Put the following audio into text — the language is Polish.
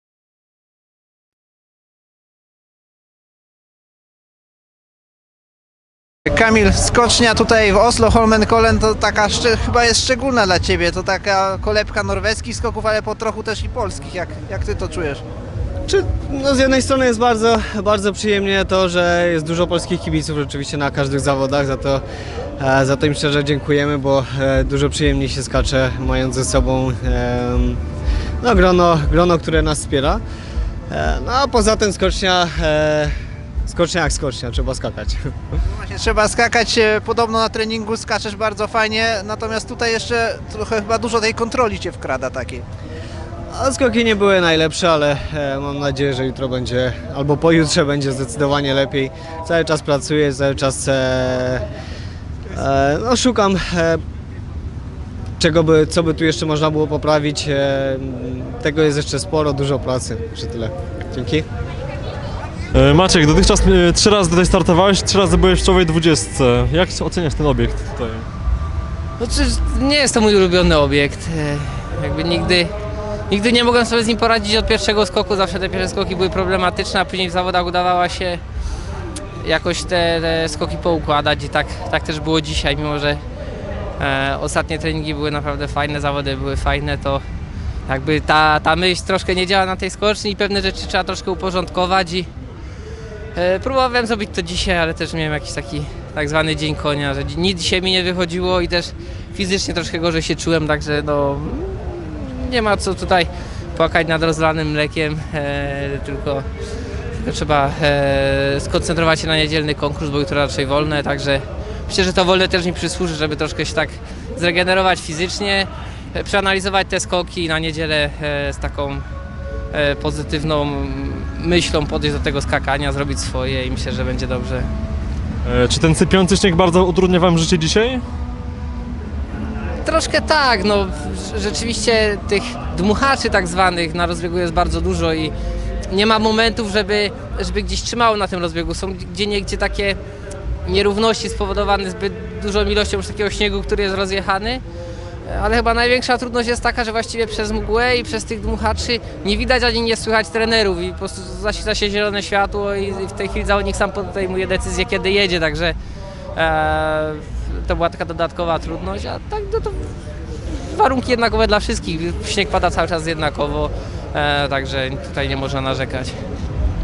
Kamil, skocznia tutaj w Oslo, Holmenkollen to taka chyba jest szczególna dla Ciebie. To taka kolebka norweskich skoków, ale po trochu też i polskich. Jak, jak Ty to czujesz? Czy, no z jednej strony jest bardzo, bardzo przyjemnie to, że jest dużo polskich kibiców rzeczywiście na każdych zawodach, za to, e, za to im szczerze dziękujemy, bo e, dużo przyjemniej się skacze, mając ze sobą no, grono, grono, które nas wspiera. E, no a poza tym skocznia, skocznia jak skocznia, trzeba skakać. Właśnie trzeba skakać, podobno na treningu skaczesz bardzo fajnie, natomiast tutaj jeszcze trochę chyba dużo tej kontroli Cię wkrada takiej. A skoki nie były najlepsze, ale e, mam nadzieję, że jutro będzie, albo pojutrze będzie zdecydowanie lepiej. Cały czas pracuję, cały czas e, e, no, szukam e, czego by, co by tu jeszcze można było poprawić. E, tego jest jeszcze sporo, dużo pracy, że tyle. Dzięki. E, Maciek, dotychczas trzy razy tutaj startowałeś, trzy razy byłeś w czołowej dwudziestce. Jak oceniasz ten obiekt tutaj? Znaczy, nie jest to mój ulubiony obiekt. Jakby nigdy, nigdy nie mogłem sobie z nim poradzić od pierwszego skoku. Zawsze te pierwsze skoki były problematyczne, a później w zawodach udawała się jakoś te, te skoki poukładać i tak, tak też było dzisiaj, mimo że e, ostatnie treningi były naprawdę fajne, zawody były fajne, to jakby ta, ta myśl troszkę nie działa na tej skoczni i pewne rzeczy trzeba troszkę uporządkować i e, próbowałem zrobić to dzisiaj, ale też miałem jakiś taki tak zwany dzień konia, że nic dzisiaj mi nie wychodziło i też fizycznie troszkę gorzej się czułem, także no nie ma co tutaj płakać nad rozlanym mlekiem, e, tylko, tylko trzeba e, skoncentrować się na niedzielny konkurs, bo jutro raczej wolne, także myślę, że to wolne też mi przysłuży, żeby troszkę się tak zregenerować fizycznie, e, przeanalizować te skoki i na niedzielę e, z taką e, pozytywną myślą podejść do tego skakania, zrobić swoje i myślę, że będzie dobrze. E, Czy ten sypiący śnieg bardzo utrudnia wam życie dzisiaj? Troszkę tak, no rz- rzeczywiście tych dmuchaczy tak zwanych na rozbiegu jest bardzo dużo i nie ma momentów, żeby, żeby gdzieś trzymało na tym rozbiegu. Są gdzie niegdzie takie nierówności spowodowane zbyt dużą ilością już takiego śniegu, który jest rozjechany. Ale chyba największa trudność jest taka, że właściwie przez mgłę i przez tych dmuchaczy nie widać ani nie słychać trenerów i po prostu się zielone światło i w tej chwili zawodnik sam podejmuje decyzję, kiedy jedzie, także e, to była taka dodatkowa trudność, a tak no to warunki jednakowe dla wszystkich. Śnieg pada cały czas jednakowo, e, także tutaj nie można narzekać.